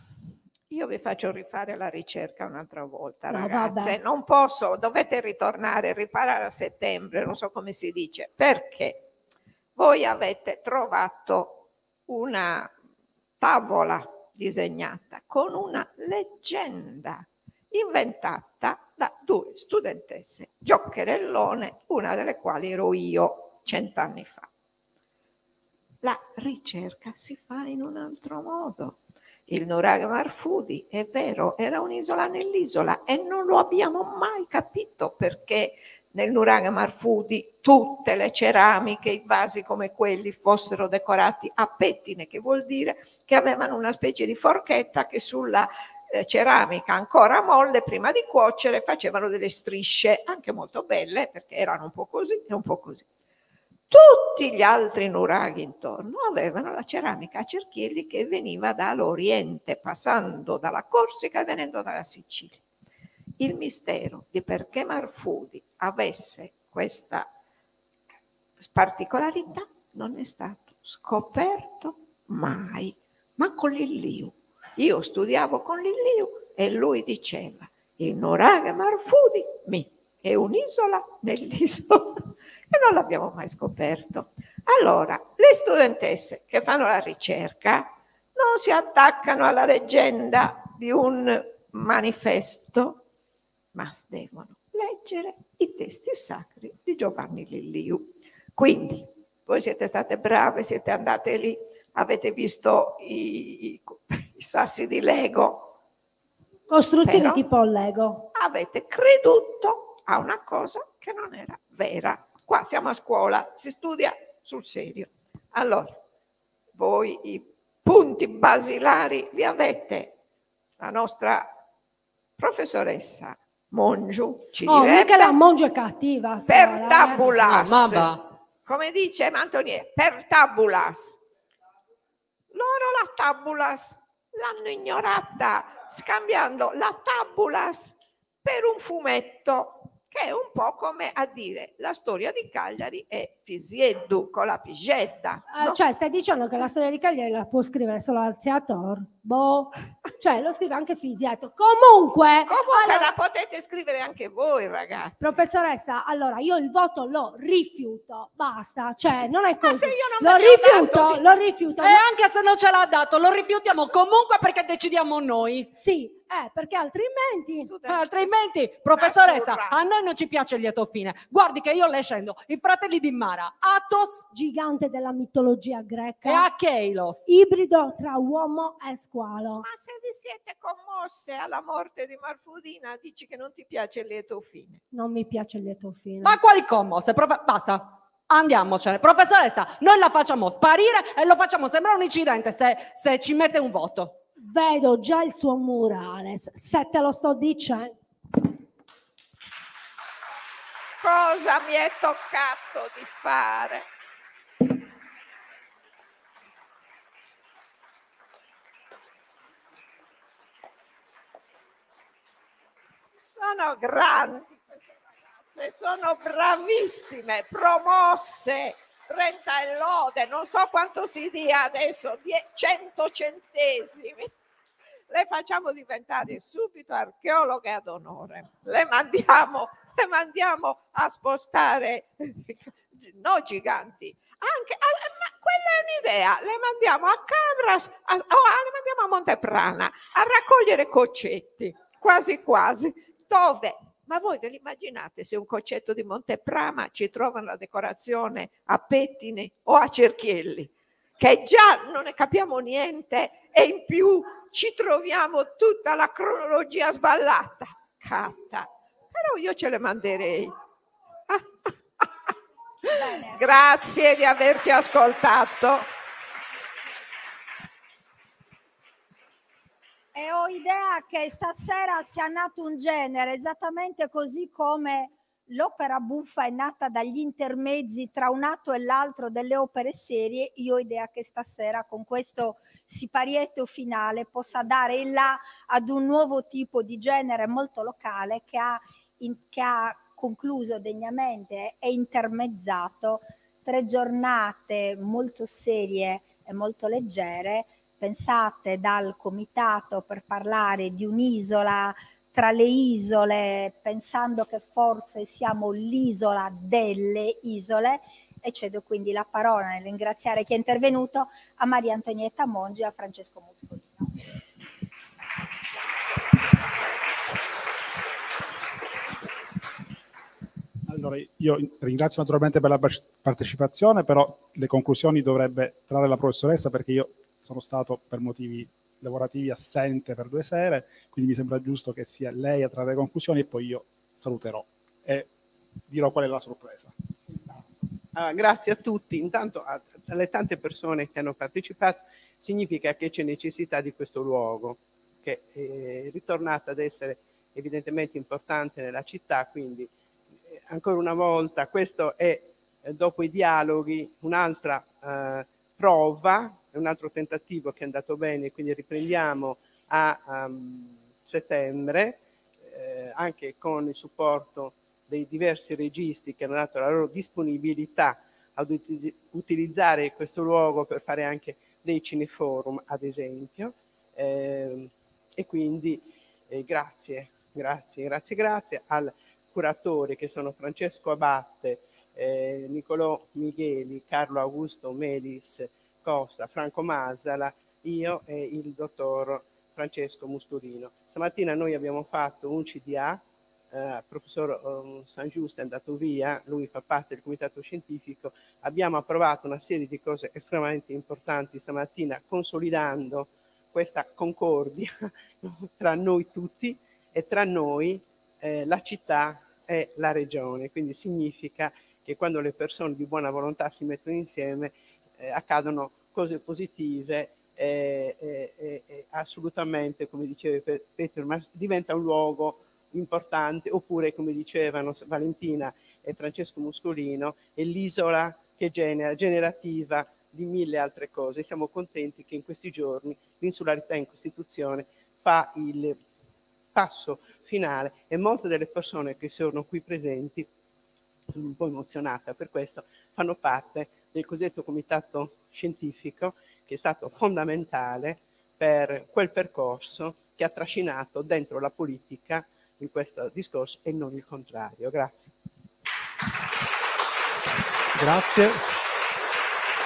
Io vi faccio rifare la ricerca un'altra volta, No, ragazze. vabbè. Non posso, dovete ritornare, riparare a settembre, non so come si dice, perché voi avete trovato una tavola disegnata con una leggenda inventata da due studentesse, Giocherellone, una delle quali ero io cent'anni fa. La ricerca si fa in un altro modo. Il Nuraghe Marfudi, è vero, era un'isola nell'isola e non lo abbiamo mai capito perché nel Nuraghe Marfudi tutte le ceramiche, i vasi come quelli fossero decorati a pettine, che vuol dire che avevano una specie di forchetta che sulla eh, ceramica ancora molle, prima di cuocere, facevano delle strisce anche molto belle perché erano un po' così e un po' così. Tutti gli altri nuraghi intorno avevano la ceramica a cerchielli che veniva dall'Oriente, passando dalla Corsica e venendo dalla Sicilia. Il mistero di perché Marfudi avesse questa particolarità non è stato scoperto mai, ma con Lilliu. Io studiavo con Lilliu e lui diceva il Nuraghe Marfudi mi è un'isola nell'isola e non l'abbiamo mai scoperto. Allora, le studentesse che fanno la ricerca non si attaccano alla leggenda di un manifesto, ma devono leggere i testi sacri di Giovanni Lilliu. Quindi, voi siete state brave, siete andate lì, avete visto i, i, i sassi di Lego. Costruzioni tipo Lego. Avete creduto a una cosa che non era vera. Qua siamo a scuola, si studia sul serio. Allora, voi i punti basilari li avete. La nostra professoressa Mongiu ci oh, direbbe... mica la Mongiu è cattiva. Per tabulas. Come dice Mantonier, per tabulas. Loro la tabulas l'hanno ignorata scambiando la tabulas per un fumetto che è un po' come a dire la storia di Cagliari è Fisieddu con la pigetta. Ah, no? Cioè, stai dicendo che la storia di Cagliari la può scrivere solo Alziator? Boh, cioè lo scrive anche Fisietto. Comunque, Comunque allora, la potete scrivere anche voi, ragazzi. Professoressa, allora io il voto lo rifiuto, basta. Cioè, non è così. Ma se io non lo rifiuto, di... lo rifiuto. E anche se non ce l'ha dato, lo rifiutiamo comunque perché decidiamo noi. Sì, eh, perché altrimenti... Eh, altrimenti, professoressa, a noi non ci piace il lieto fine. Guardi che io le scendo, i fratelli di Mara, Athos, gigante della mitologia greca, e Acheilos, ibrido tra uomo e squalo squalo. Ma se vi siete commosse alla morte di Marfudina, dici che non ti piace il lieto fine. Non mi piace il lieto fine. Ma quali commosse? Prof... Basta. Andiamocene. Professoressa, noi la facciamo sparire e lo facciamo sembrare un incidente se, se ci mette un voto. Vedo già il suo murales. Se te lo sto dicendo. Cosa mi è toccato di fare? sono grandi queste ragazze, sono bravissime, promosse, 30 e lode, non so quanto si dia adesso, 100 centesimi. Le facciamo diventare subito archeologhe ad onore. Le mandiamo, le mandiamo a spostare, no giganti, anche, ma quella è un'idea, le mandiamo a Cabras, a, oh, le mandiamo a Monteprana a raccogliere coccetti, quasi quasi dove? Ma voi ve l'immaginate se un concetto di Monteprama ci trova la decorazione a pettine o a cerchielli? Che già non ne capiamo niente e in più ci troviamo tutta la cronologia sballata. Catta. Però io ce le manderei. Grazie di averci ascoltato. E ho idea che stasera sia nato un genere, esattamente così come l'opera buffa è nata dagli intermezzi tra un atto e l'altro delle opere serie, io ho idea che stasera con questo siparietto finale possa dare il là ad un nuovo tipo di genere molto locale che ha, in, che ha concluso degnamente e intermezzato tre giornate molto serie e molto leggere pensate dal comitato per parlare di un'isola tra le isole, pensando che forse siamo l'isola delle isole, e cedo quindi la parola nel ringraziare chi è intervenuto a Maria Antonietta Mongi e a Francesco Muscolino. Allora, io ringrazio naturalmente per la partecipazione, però le conclusioni dovrebbe trarre la professoressa perché io sono stato per motivi lavorativi assente per due sere, quindi mi sembra giusto che sia lei a trarre conclusioni e poi io saluterò e dirò qual è la sorpresa. Ah, grazie a tutti, intanto alle tante persone che hanno partecipato, significa che c'è necessità di questo luogo, che è ritornato ad essere evidentemente importante nella città, quindi eh, ancora una volta questo è, eh, dopo i dialoghi, un'altra eh, prova è un altro tentativo che è andato bene, quindi riprendiamo a um, settembre. Eh, anche con il supporto dei diversi registi che hanno dato la loro disponibilità ad utilizzare questo luogo per fare anche dei cineforum, ad esempio. Eh, e quindi eh, grazie, grazie, grazie, grazie al curatore che sono Francesco Abatte, eh, Nicolò Micheli, Carlo Augusto Melis Costa, Franco Masala, io e il dottor Francesco Musturino. Stamattina noi abbiamo fatto un CDA, eh, il professor um, San Giusto è andato via, lui fa parte del comitato scientifico, abbiamo approvato una serie di cose estremamente importanti stamattina consolidando questa concordia tra noi tutti e tra noi eh, la città e la regione. Quindi significa che quando le persone di buona volontà si mettono insieme eh, accadono cose positive e, e, e, assolutamente, come diceva Pietro, ma diventa un luogo importante, oppure come dicevano Valentina e Francesco Muscolino, è l'isola che genera, generativa di mille altre cose. Siamo contenti che in questi giorni l'insularità in Costituzione fa il passo finale e molte delle persone che sono qui presenti, sono un po' emozionata per questo, fanno parte del cosiddetto comitato scientifico che è stato fondamentale per quel percorso che ha trascinato dentro la politica in questo discorso e non il contrario. Grazie. Grazie.